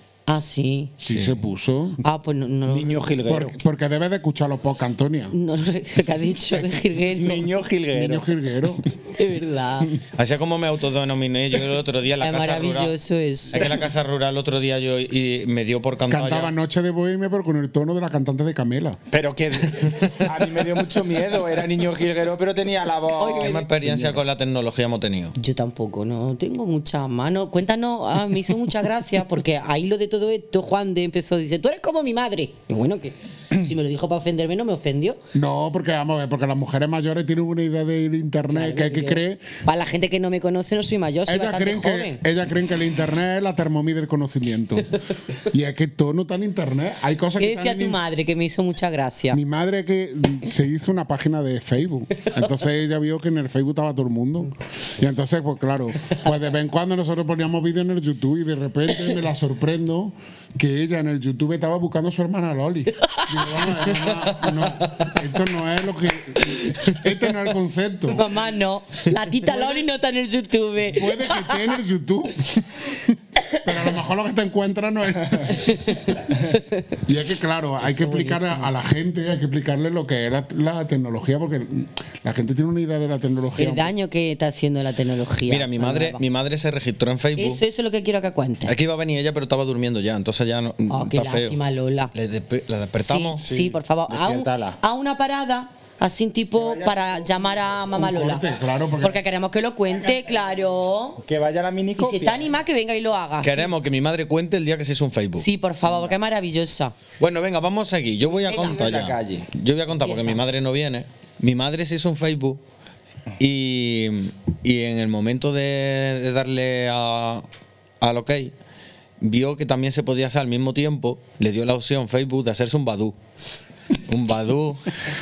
Ah, sí. Sí, Sí. se puso. Ah, pues no, no, Niño jilguero. Porque, porque debes de escucharlo poco, Antonia. no lo que ha dicho de jirguero. Niño Niño jilguero. jilguero. De verdad. Así es como me autodenominé yo el otro día en la es casa rural. maravilloso Es eso. que en la casa rural el otro día yo y me dio por cantar. Cantaba ya. Noche de Bohemia, pero con el tono de la cantante de Camela. Pero que a mí me dio mucho miedo. Era niño jilguero, pero tenía la voz. ¿Qué más experiencia con la tecnología hemos tenido? Yo tampoco, no tengo mucha mano. Cuéntanos, ah, me hizo mucha gracia porque ahí lo de todo esto, Juan de empezó, dice, tú eres como mi madre. Y bueno, que si me lo dijo para ofenderme, no me ofendió. No, porque vamos a ver, porque las mujeres mayores tienen una idea del internet que, que Yo- cree. Para la gente que no me conoce, no soy mayor, soy Ellas bastante creen, joven. que, ellas creen que el internet es la termomí del conocimiento. y es que todo no está en internet. Hay cosas que. ¿Qué decía están tu en- madre que me hizo mucha gracia? Mi madre que mm, se hizo una página de Facebook. Entonces ella vio que en el Facebook estaba todo el mundo. Y entonces, pues claro, pues de vez en cuando nosotros poníamos vídeos en el YouTube y de repente me la sorprendo que ella en el YouTube estaba buscando a su hermana Loli. Digo, vamos, a ver, mamá, no, esto no es lo que. Este no es el concepto. Mamá, no. La tita Loli no está en el YouTube. Puede que esté en el YouTube. Pero a lo mejor lo que te encuentras no es. Y es que, claro, hay que explicar a, a la gente, hay que explicarle lo que es la, la tecnología, porque la gente tiene una idea de la tecnología. El daño que está haciendo la tecnología. Mira, mi madre, nueva. mi madre se registró en Facebook. Eso, eso es lo que quiero que cuentes. Aquí iba a venir ella, pero estaba durmiendo ya, entonces ya no. mm, Oh, qué está feo. lástima, Lola. Le despe- la despertamos. Sí, sí, por favor. A, un- Despiértala. a una parada, así tipo para llamar a mamá Un Lola. corte, claro, porque- queremos que lo cuente, claro. Que vaya la mini Y si está animada, que venga y lo haga. Queremos que mi madre cuente el día que se hizo un Facebook. Sí, por favor, porque es maravillosa. Bueno, venga, vamos a seguir. Yo voy a Venga. contar Vive en ya. la calle. Yo voy a contar porque Empieza. mi madre no viene. Mi madre se hizo un Facebook y, y en el momento de, de darle a, al OK, vio que también se podía hacer al mismo tiempo. Le dio la opción Facebook de hacerse un Badu. Un Badu.